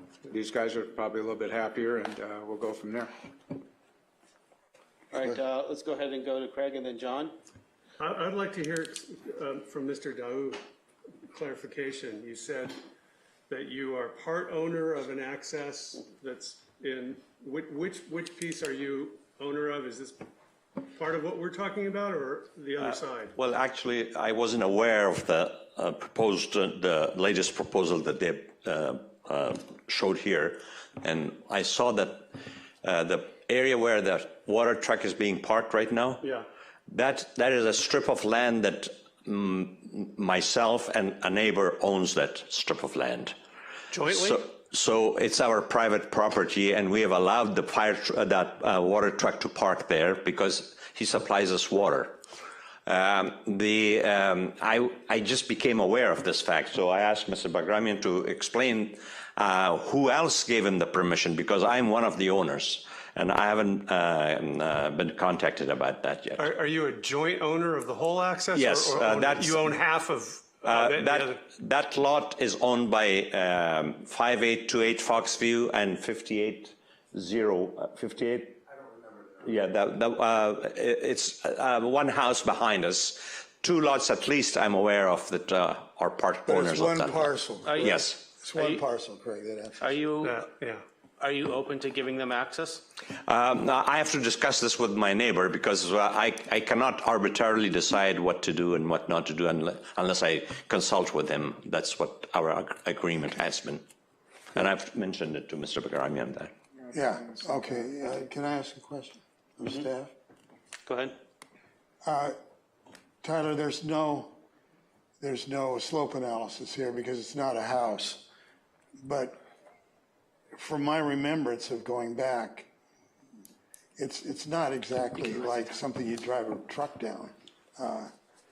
these guys are probably a little bit happier, and uh, we'll go from there. All right, uh, let's go ahead and go to Craig and then John. I- I'd like to hear um, from Mr. Daoud clarification. You said that you are part owner of an access that's in, which, which, which piece are you owner of? Is this part of what we're talking about or the other side? Well, actually, I wasn't aware of the uh, proposed, uh, the latest proposal that they uh, uh, showed here. And I saw that uh, the area where the water truck is being parked right now. Yeah. That, that is a strip of land that mm, myself and a neighbor owns that strip of land. Jointly? So- So it's our private property, and we have allowed the fire, tr- uh, that uh, water truck to park there because he supplies us water. Um, The, um, I, I just became aware of this fact, so I asked Mr. Bagramian to explain uh, who else gave him the permission, because I'm one of the owners, and I haven't uh, um, uh, been contacted about that yet. Are, are you a joint owner of the whole access? or- Yes, or uh, own- that's- You own half of Uh, of it? and the That, other- that lot is owned by um, 5828 Foxview and 58 uh, 58? Yeah, that, that, uh, it- it's uh, one house behind us. Two lots at least I'm aware of that uh, are part But owners it's of one that. parcel. Yes. It's one parcel, Craig, that access. Are you, Yeah, uh, yeah. are you open to giving them access? Um, now, I have to discuss this with my neighbor because uh, I, I cannot arbitrarily decide what to do and what not to do unle- unless I consult with him. That's what our ag- agreement has been. And I've mentioned it to Mr. Bagramian there. Yeah, okay, uh, can I ask a question of Mm-hmm. staff? Go ahead. Tyler, there's no, there's no slope analysis here because it's not a house. But from my remembrance of going back, it's, it's not exactly like something you drive a truck down uh,